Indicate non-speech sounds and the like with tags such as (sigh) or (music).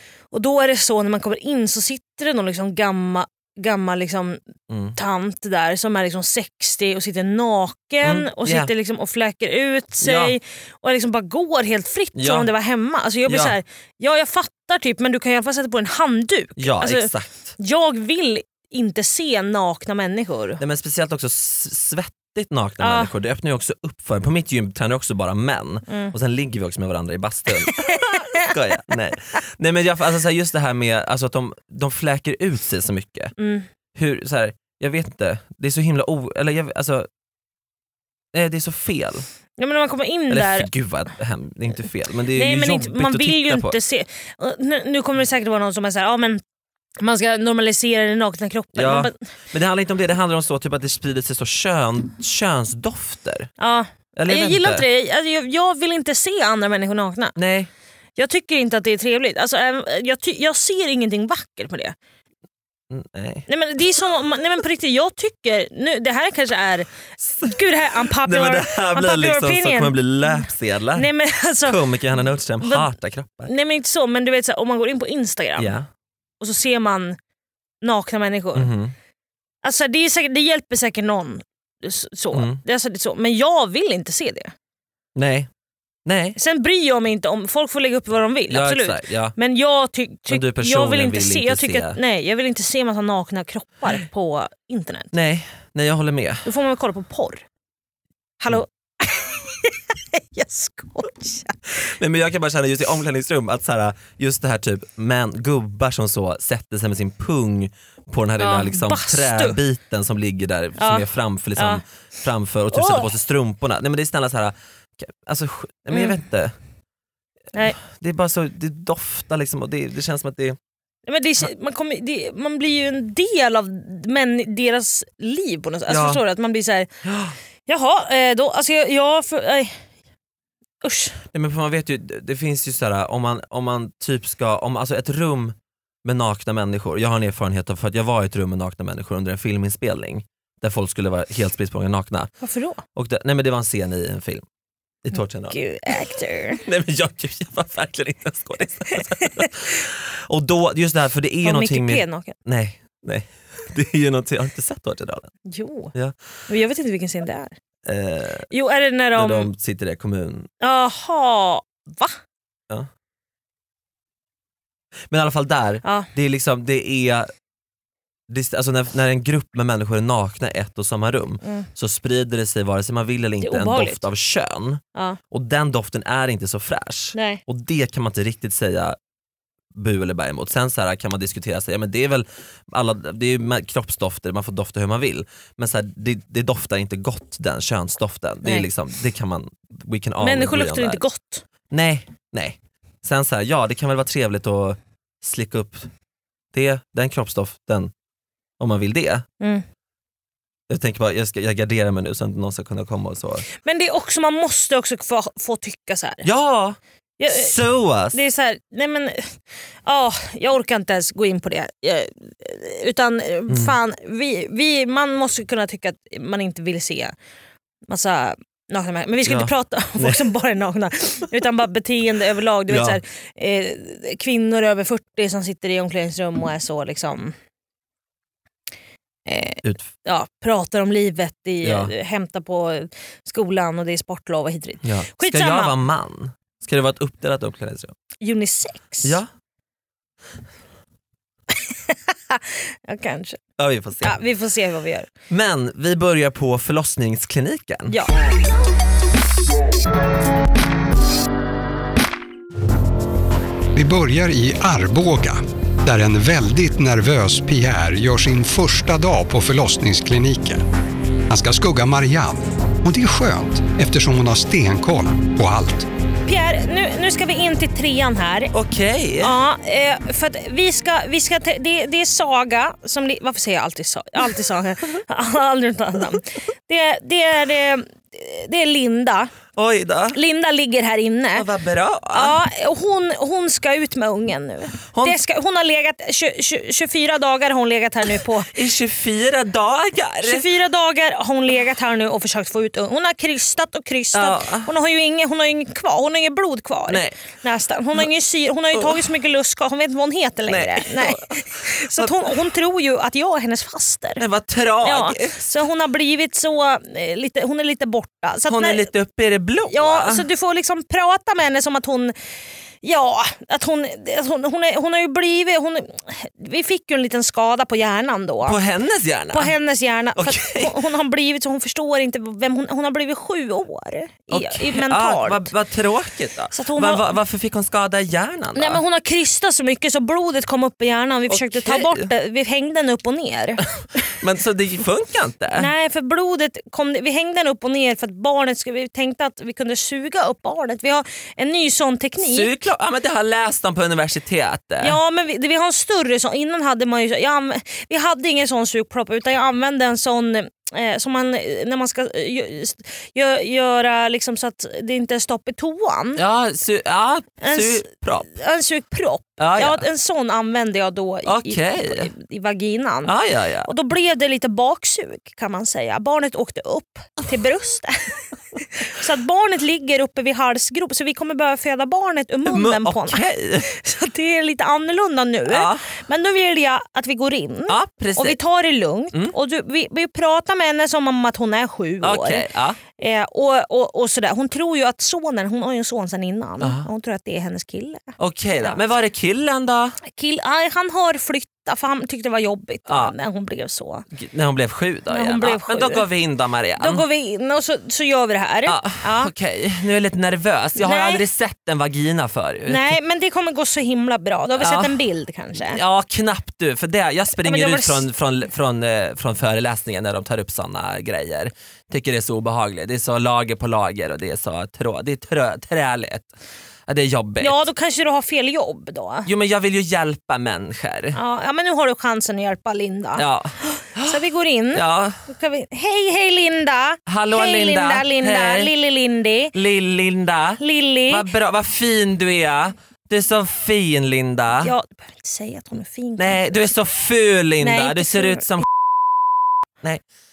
Och då är det så när man kommer in så sitter det någon liksom gammal gammal liksom Mm. tant där som är liksom 60 och sitter naken Mm, och ja. sitter liksom och fläker ut sig och liksom bara går helt fritt Ja. som om det var hemma. Alltså jag blir Ja. så här, ja jag fattar typ men du kan i alla fall sätta på en handduk. Ja, Alltså, exakt. Jag vill inte se nakna människor. Nej, men speciellt också s- svettigt nakna Ja. människor, det öppnar ju också upp för en. På mitt gym tränar jag också bara män Mm. och sen ligger vi också med varandra i (laughs) bastun. Skoja, nej. nej men jag, alltså, så här, just det här med alltså, att de, de fläker ut sig så mycket. Mm. Hur, så här, jag vet inte, det är så himla o... Eller jag, alltså, nej, det är så fel. Ja, men när man kommer in Eller där för, gud vad hem, det är inte fel men det är Nej, ju men jobbigt inte, man att vill ju titta inte på. se. Och Nu, nu kommer det säkert vara någon som är såhär, ja men man ska normalisera den nakna kroppen. Ja. Man bara, Men det handlar inte om det, det handlar om så, typ, att det sprider sig så kön, könsdofter. ja. Eller, Jag, vet gillar inte det. Alltså, jag, jag vill inte se andra människor nakna. Nej, Jag tycker inte att det är trevligt. Alltså, även- jag, ty- jag ser ingenting vackert på det. nej. Nej men det är som om, man- nej men på riktigt, jag tycker, nu, det här kanske är, gud det här är Nej unpopular, men det här blir unpopular liksom så opinion. kommer bli löpsedlar. Nej men alltså, Komiker Hanna Nordström Vad- hatar kroppar. nej men inte så men du vet så här, om man går in på Instagram Ja. och så ser man nakna människor. Mhm. Alltså, det, är säkert, det hjälper säkert någon. s- Så. Mm. Det är alltså, det är så. Men jag vill inte se det. Nej. Nej. Sen bryr jag mig inte om, folk får lägga upp vad de vill. Ja, absolut. exakt, ja. Men jag, ty- ty- Men du jag personligen vill inte vill se, inte jag tycker se. Att, nej, jag vill inte se massa nakna kroppar på internet. Nej. Nej jag håller med. Då får man väl kolla på porr. Hallå? Mm. (laughs) jag skojar. Nej, men jag kan bara känna just i omklädningsrum att så här, just det här typ män, gubbar som så sätter sig med sin pung på den här Ja, lilla liksom, bastu. träbiten som ligger där Ja. som är framför, liksom, Ja. framför och typ Åh. sätter på sig strumporna. Nej men det är snälla så här, alltså, sk- nej, men jag Mm. vet inte. Nej. Det är bara så, det doftar liksom och det, det känns som att det Nej, Men det, är- man, kommer, det, man blir ju en del av män, deras liv på något sätt. Alltså, Ja. Förstår du? Att man blir (gasps) så här. jaha, eh, då, alltså jag... jag för, nej. Usch. Nej men för man vet ju, det det finns ju såhär om man, om man typ ska, om, alltså ett rum med nakna människor, jag har en erfarenhet av för att jag var i ett rum med nakna människor under en filminspelning där folk skulle vara helt spritt språngande nakna. Varför då? Och det, nej men det var en scen i en film, i Torchen Gud, actor. Nej men jag, gud, jag var verkligen inte en (laughs) skådis. och då, just det här för det är ju Var Micke någonting P med, naken? nej, nej. Det är ju någonting, jag har inte sett Torchedalen. Jo. Ja. Men jag vet inte vilken scen det är. Eh, Jo, är det när När de... de sitter där i kommun. Jaha. Va? Men i alla fall där, Ja. Det är liksom, det är, det, är- alltså när, när en grupp med människor är nakna i ett och samma rum Mm. så sprider det sig vare sig man vill eller Det är inte en obehagligt. doft av kön ja. och den doften är inte så fräsch. Nej. Och det kan man inte riktigt säga bu eller bär emot. Sen så här kan man diskutera, sig, ja, men det är väl alla, det är ju med- kroppsdofter, man får dofta hur man vill. Men så här, det, det doftar inte gott den könsdoften. Det, är Nej. liksom, det kan man, we can all Människor agree on luktar that. inte gott. Nej, nej. Sen så här, ja det kan väl vara trevligt att slicka upp det, den kroppsdoften om man vill det. Mm. Jag tänker bara, jag, ska, jag garderar mig nu så att någon ska kunna komma och så. Men det är också, man måste också få, få tycka så här. Ja! Jag, Sue us! Eh, det är så här, nej men... ja, jag orkar inte ens gå in på det. Jag, utan eh, Mm. fan, vi, vi, man måste kunna tycka att man inte vill se massa nakna människor. Men vi ska Ja. inte prata om folk som bara är nakna. Utan bara beteende överlag. Du Ja. vet, så här, eh, kvinnor över 40 som sitter i omklädningsrum och är så liksom... Eh, Ut, ja, pratar om livet, i, Ja. eh, hämtar på skolan och det är sportlov och hit och dit. ja. Ska Skitsamma. jag vara man? Ska det vara ett uppdelat uppklädningsrum? Unisex? Ja. ja, kanske. Ja, vi får se. Ja, vi får se vad vi gör. Men vi börjar på förlossningskliniken. Ja. Vi börjar i Arboga, där en väldigt nervös Pierre gör sin första dag på förlossningskliniken. Han ska skugga Marianne och det är skönt eftersom hon har stenkoll på allt. Pierre, nu, nu ska vi in till trean här. Okej. Ja, eh, för att vi ska, vi ska te- det, det är Saga som... li- Varför säger jag alltid, sa, alltid (laughs) Saga? Jag har Aldrig något annat namn. Det, det, är, eh, det är Linda. Oj då. Linda ligger här inne. Ja, vad bra. Ja, och hon, hon ska ut med ungen nu. Hon- Det ska, hon har legat, tjo- tjo- 24 dagar har hon legat här nu på I 24 dagar. 24 dagar har hon legat här nu och försökt få ut ungen. Hon har krystat och krystat. Ja. Hon har ju inget, hon har ju inget kvar. Hon har inget blod kvar. Nej. Nästan. Hon har, ingen syre, hon har ju tagit så mycket lustgas, hon vet inte vad hon heter längre. Nej. Nej. (laughs) Så att hon, hon tror ju att jag är hennes faster. Men vad Ja. tragiskt. Så hon har blivit så, eh, lite, hon är lite borta. Så att Hon är när- lite uppe i det blå. Ja, så du får liksom prata med henne som att hon Ja, att hon, att hon, hon, är, hon har ju blivit... Hon, vi fick ju en liten skada på hjärnan då. På På, hennes hjärna? hennes hjärna. För att Okej. hon, hon har blivit så hon förstår inte vem hon, hon har blivit sju år i, Okej. i mentalt. Ah, vad, vad tråkigt då. Så att hon Va- har- va- varför fick hon skada i hjärnan då? Nej, men hon har krystat så mycket så blodet kom upp i hjärnan. Vi försökte Okej. ta bort det. Vi hängde den upp (laughs) och ner. Men så det funkar inte? Nej, för blodet kom, vi hängde den upp och ner för att barnet skulle, vi tänkte att vi kunde suga upp barnet. Vi har en ny sån teknik. Såklart, ja, men det har jag läst om på universitetet. Ja men vi, vi har en större sån. Innan hade man ju, jag, anv- vi hade ingen sån sugpropp utan jag använde en sån eh, som man, när man ska eh, gö, s- gö, göra liksom så att det inte är stopp i toan. Ja, su- ja En s- surpropp. En sugpropp. Ja, ja. Ja, en sån använde jag då i, Okej. i, i vaginan. Ja, ja, ja. Och då blev det lite baksug kan man säga. Barnet åkte upp (laughs) till bröstet. så att barnet ligger uppe vid halsgrop så vi kommer behöva föda barnet ur munnen Men, på honom. (laughs) Okej. Så att det är lite annorlunda nu. Ja. Men nu vill jag att vi går in. Ja, precis. Mm. Och vi tar det lugnt. Och du, vi, vi pratar med henne som om att hon är sju Okej, ja. år. Eh, och, och, och sådär. Hon tror ju att sonen, hon har ju en son sedan innan, hon tror att det är hennes kille. Okej då. Men var är killen då? Kill, aj, han har flyttat för han tyckte det var jobbigt Ja. när hon blev så. G- När hon blev sju då När hon igen. blev ja. Men då sju. går vi in då Marianne. Då går vi in och så, så gör vi det här. Mm. ja. Ja. Okej, nu är jag lite nervös. Jag har Nej. aldrig sett en vagina förut. Nej men det kommer gå så himla bra. Då har vi Ja. sett en bild kanske. Ja knappt du, för det, jag springer jag var- ut från, från, från, eh, från föreläsningen när de tar upp sådana grejer. Tycker det är så obehagligt, det är så lager på lager och det är så trå, det är trö, träligt. Ja, det är jobbigt. Ja då kanske du har fel jobb då. Jo men jag vill ju hjälpa människor. Ja, ja men nu har du chansen att hjälpa Linda. Ja. Så vi går in. ja. Då kan vi... Hej hej Linda! Hallå, hej, Linda. Linda, Linda. Hej. Lilly Lindy. Lill-Linda, Lilly. vad bra, vad fin du är. Du är så fin Linda. Ja, du behöver inte säga att hon är fin. Nej du är så ful Linda, Nej, inte du ser ful. ut som Nej,